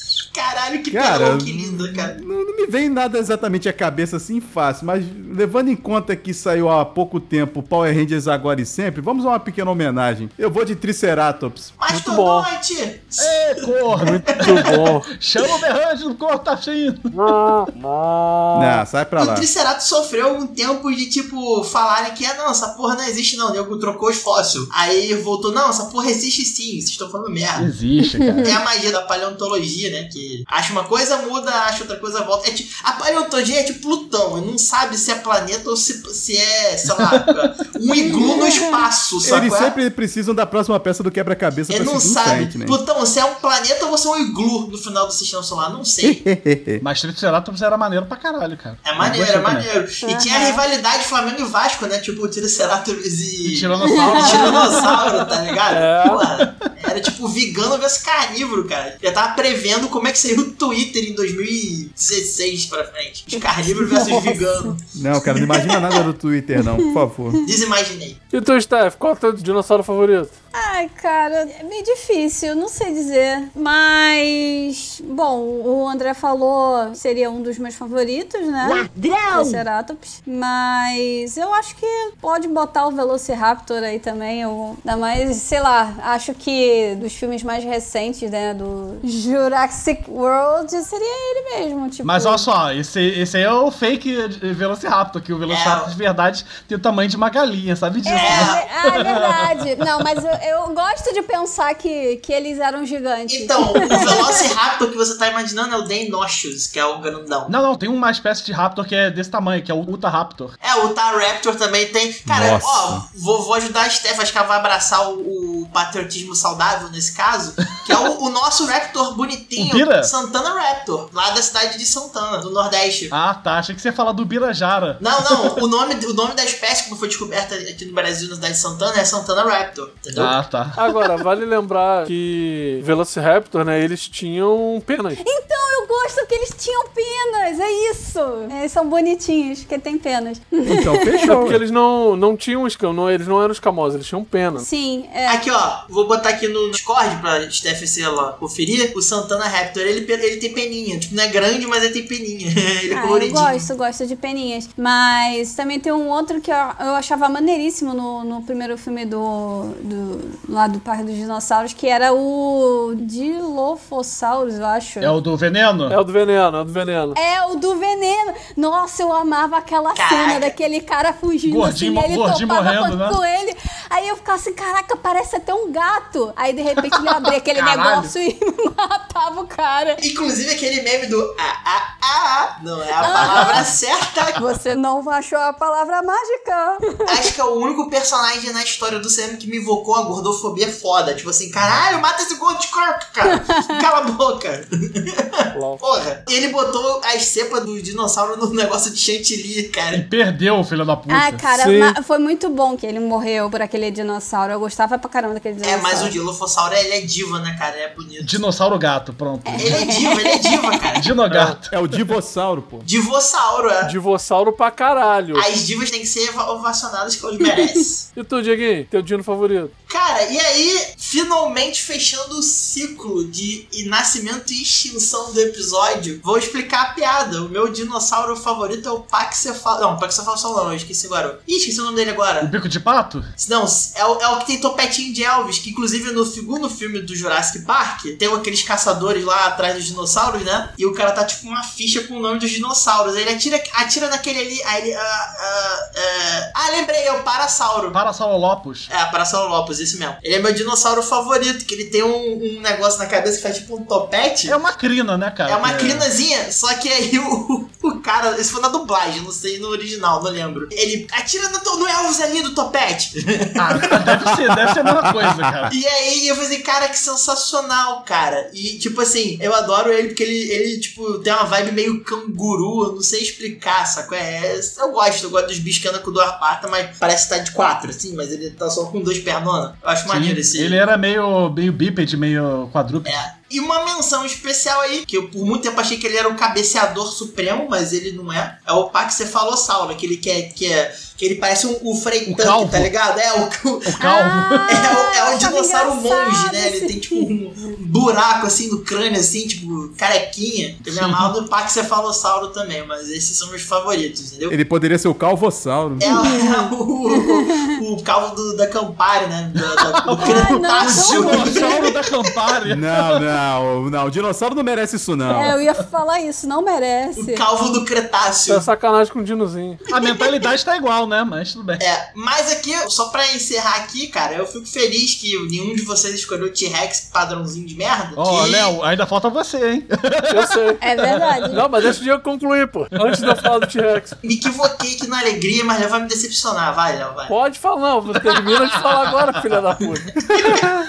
Caralho, que Cara, pelão, que lindo, cara. Não, não me vem nada exatamente à cabeça assim fácil, mas levando em conta que saiu há pouco tempo Power Rangers Agora e Sempre, vamos a uma pequena homenagem. Eu vou de Triceratops. Mastodonte! Ê, corno! Muito Chama o berrante do corno, tá cheio. bom. Não, sai pra Ah. O lá. Triceratops sofreu um tempo de, tipo, falarem que, ah, não, essa porra não existe, não. O nego trocou os fósseis. Aí voltou, não, essa porra existe sim, vocês estão falando merda. Existe, cara. É a magia da paleontologia, né? Que acha uma coisa, muda, acha outra coisa, volta. É tipo, a paleontologia é tipo Plutão, e não sabe se é planeta ou se, se é, sei lá, um iglu no espaço, sabe? é? Eles sempre precisam da próxima peça do quebra-cabeça Ele pra não seguir em sabe. frente, né? Plutão, você é um planeta ou você é um iglu no final do sistema solar? Não sei. né, Mas Triceratops era maneiro pra caralho, cara. É Eu maneiro, é gostei também. maneiro. E Aham. tinha a rivalidade Flamengo e Vasco, né? Tipo, o Triceratops e. Tiranossauro. Tiranossauro, tá ligado? É. Porra, Era tipo vegano versus carnívoro, cara. Já tava prevendo como é que seria o Twitter em 2016 pra frente. De carnívoro versus vegano. Não, cara, não imagina nada do Twitter, não, por favor. Desimaginei. E tu, Steph, qual é o teu dinossauro favorito? Ai, cara, é meio difícil, não sei dizer. Mas, bom, o André falou que seria um dos meus favoritos, né? Ladrão! Triceratops. Mas eu acho que pode botar o Velociraptor aí também. Eu, ainda mais, sei lá, acho que dos filmes mais recentes, né? Do Jurassic World, seria ele mesmo. Tipo, Mas olha só, esse, esse aí é o fake eh, Velociraptor, que o É. Velociraptor de verdade tem o tamanho de uma galinha, sabe disso? É, né? ah, é verdade. Não, mas eu, eu gosto de pensar que, que eles eram gigantes. Então, o Velociraptor que você tá imaginando é o Deinocious, que é o grandão. Não, não, tem uma espécie de raptor que é desse tamanho, que é o Utahraptor. É, o Taraptor também tem. Cara, Nossa. ó, vou, vou ajudar a Steph, acho que ela vai abraçar o, o patriotismo saudável nesse caso, que é o, o nosso Raptor bonitinho, O Bira? Santana Raptor, lá da cidade de Santana, do Nordeste. Ah, tá, achei que você ia falar do Birajara. Não, não, o nome, o nome da espécie que foi descoberta aqui no Brasil, na cidade de Santana, é Santana Raptor, entendeu? Ah, tá. Agora, vale lembrar que Velociraptor, né, eles tinham penas. Então, eu gosto que eles tinham penas, é isso. Eles são bonitinhos, porque tem penas. Então, É fechou. porque eles não, não tinham escam, não, eles não eram escamosos, eles tinham pena. Sim, é. Aqui, ó, vou botar aqui no Discord pra Steph se ela conferir. O Santana Raptor, ele, pe- ele tem peninha. Tipo, não é grande, mas ele tem peninha. ele é Ah, eu coloridinho. gosto, gosto de peninhas. Mas também tem um outro que eu, eu achava maneiríssimo no, no primeiro filme do, do. lá do Parque dos Dinossauros, que era o. Dilophosaurus, eu acho. É o do veneno? É o do veneno, é o do veneno. É, o do veneno. Nossa, eu amava aquela Caraca. cena daquele cara fugindo Gordinho- assim, ele gordinho topava morrendo, com, né? com ele. Aí eu ficava assim, caraca, parece até um gato. Aí de repente ele abria aquele Caralho. negócio e matava o cara. Inclusive aquele meme do ah, ah, ah, ah, não é a palavra certa. Você não achou a palavra mágica. Acho que é o único personagem na história do cinema que me invocou a gordofobia foda. Tipo assim, caralho, mata esse gordo de corpo, cara. Cala a boca. Lol. Porra, ele botou as cepas do dinossauro no negócio de chantilly, E cara. perdeu, filho da puta. Ah, cara, Sim. ma- foi muito bom que ele morreu por aquele dinossauro. Eu gostava pra caramba daquele É, dinossauro. mas o Dilophosauro, ele é diva, né, cara? Ele é bonito. Dinossauro gato, pronto. Ele é diva, ele é diva, cara. Dinogato. É o Divossauro, pô. Divossauro, é. Divossauro pra caralho. As divas têm que ser ovacionadas que elas merecem. E tu, Dieguinho, teu dino favorito? Cara, e aí, finalmente fechando o ciclo de nascimento e extinção do episódio, vou explicar a piada. O meu dinossauro favorito é o Paxefalo. Não, Paxefalo não, eu esqueci agora. Ih, esqueci o nome dele agora. O Um bico de pato? Não, é o, é o que tem topetinho de Elvis, que inclusive no segundo filme do Jurassic Park, tem aqueles caçadores lá atrás dos dinossauros, né? E o cara tá tipo com uma ficha com o nome dos dinossauros. Aí ele atira, atira naquele ali, aí ele. ah, ah, ah, ah, lembrei, é o Parasauro. Parasaurolopus. É, Parasaurolopus, esse mesmo. Ele é meu dinossauro favorito, que ele tem um, um negócio na cabeça que faz tipo um topete. É uma crina, né, cara? É uma crinazinha, só que aí o, o cara. Isso foi na dublagem, não sei no original, não lembro. Ele atira no, no Elvis ali do topete. Ah, deve ser, deve ser a mesma coisa, cara. E aí eu falei assim, cara, que sensacional, cara. E tipo assim, eu adoro ele porque ele, ele tipo, tem uma vibe meio canguru, eu não sei explicar, saco? É, é- eu gosto, eu gosto dos bichos que andam com duas patas, mas parece estar de quatro, assim, mas ele tá só com dois pernonas. Eu acho maneiro esse. Sim, ele é era meio, meio bípede, meio quadrúpede. É. E uma menção especial aí, que eu por muito tempo achei que ele era um cabeceador supremo, mas ele não é. É o Paxefalossauro, aquele que é. que, é, que ele parece um, o Frei O Tanque, calvo. tá ligado? É, o, o O É, calvo. o- é Ah, o eu achava dinossauro engraçado monge, né? Ele esse tem tipo um buraco assim no crânio, assim, tipo, carequinha. Eu me amarro no Paxefalossauro também, mas esses são meus favoritos, entendeu? Ele poderia ser o Calvossauro. Uhum. É, o- o, o calvo do, da Campari, né? Da, da, do crânio Ah, não, tácil. não. Dinossauro da tá Campari. Não, não, não. O dinossauro não merece isso, não. É, eu ia falar isso, não merece. O calvo do É Cretáceo. sacanagem com o dinozinho. A mentalidade tá igual, né? Mas tudo bem. É, mas aqui, só pra encerrar aqui, cara, eu fico feliz que nenhum de vocês escolheu o T-Rex padrãozinho de merda. Ó, É que- Léo, ainda falta você, hein? Eu sei. É verdade. Não, mas deixa o Diego concluir, pô. Antes de eu falar do T-Rex. Me equivoquei aqui na alegria, mas Léo vai me decepcionar. Vai, Léo, vai. Pode falar, não. Termina de falar agora, filha da puta.